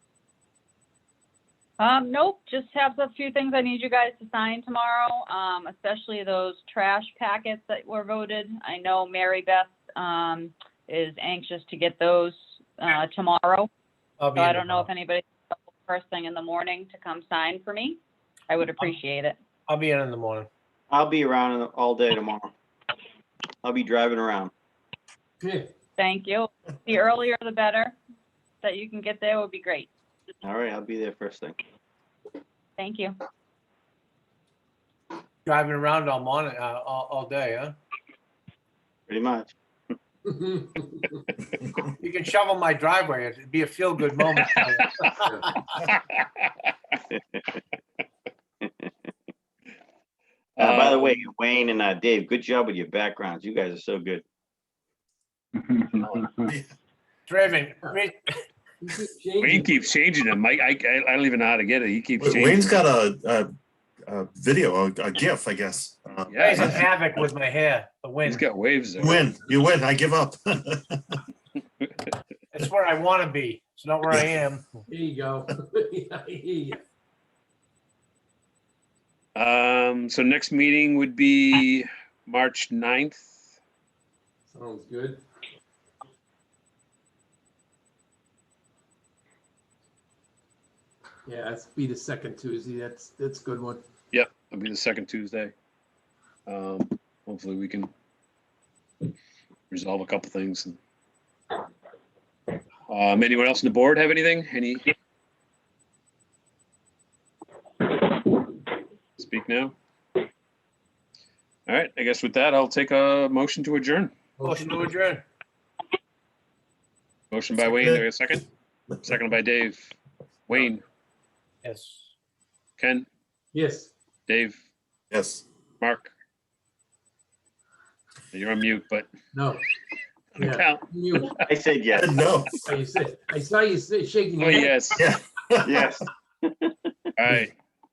Um, nope, just have a few things I need you guys to sign tomorrow, um, especially those trash packets that were voted. I know Mary Beth, um, is anxious to get those, uh, tomorrow. I'll be So I in don't know if tomorrow. anybody, first thing in the morning to come sign for me. I would appreciate it. I'll be in in the morning. I'll be around in the- all day tomorrow. I'll be driving around. Good. Thank you. The earlier the better that you can get there would be great. All right, I'll be there first thing. Thank you. Driving around all morning, uh, all, all day, huh? Pretty much. You can shovel my driveway. It'd be a feel-good moment. for you. Uh, by the way, Wayne and uh, Dave, good job with your backgrounds. You guys are so good. Um, Driven, re- Wayne keeps changing them. Mike, I, I I don't even know how to get it. He keeps changing. Wayne's got a, a, a video, a, a GIF, I guess. Uh, raising Yeah, havoc with my hair, the he's wind. got waves you there. Win, you win. I give up. It's where I want to be. It's not where I am. There you go. Yeah, I hear ya. Um, so next meeting would be March 9th. Sounds good. Yeah, that's be the second Tuesday. That's, that's a good one. Yep, it'll be the second Tuesday. Um, hopefully we can resolve a couple things. and- Um, anyone else on the board have anything? Any? Speak now. All right, I guess with that, I'll take a motion to adjourn. Motion to adjourn. Motion by Wayne, there a second? Second by Dave. Wayne, Yes. Ken, Yes. Dave, Yes. Mark. You're on mute, but No. Yeah. count. You, I said yes. No. oh, you said, I saw you say- shaking. Oh, your head. yes. Yeah. Yes. All right.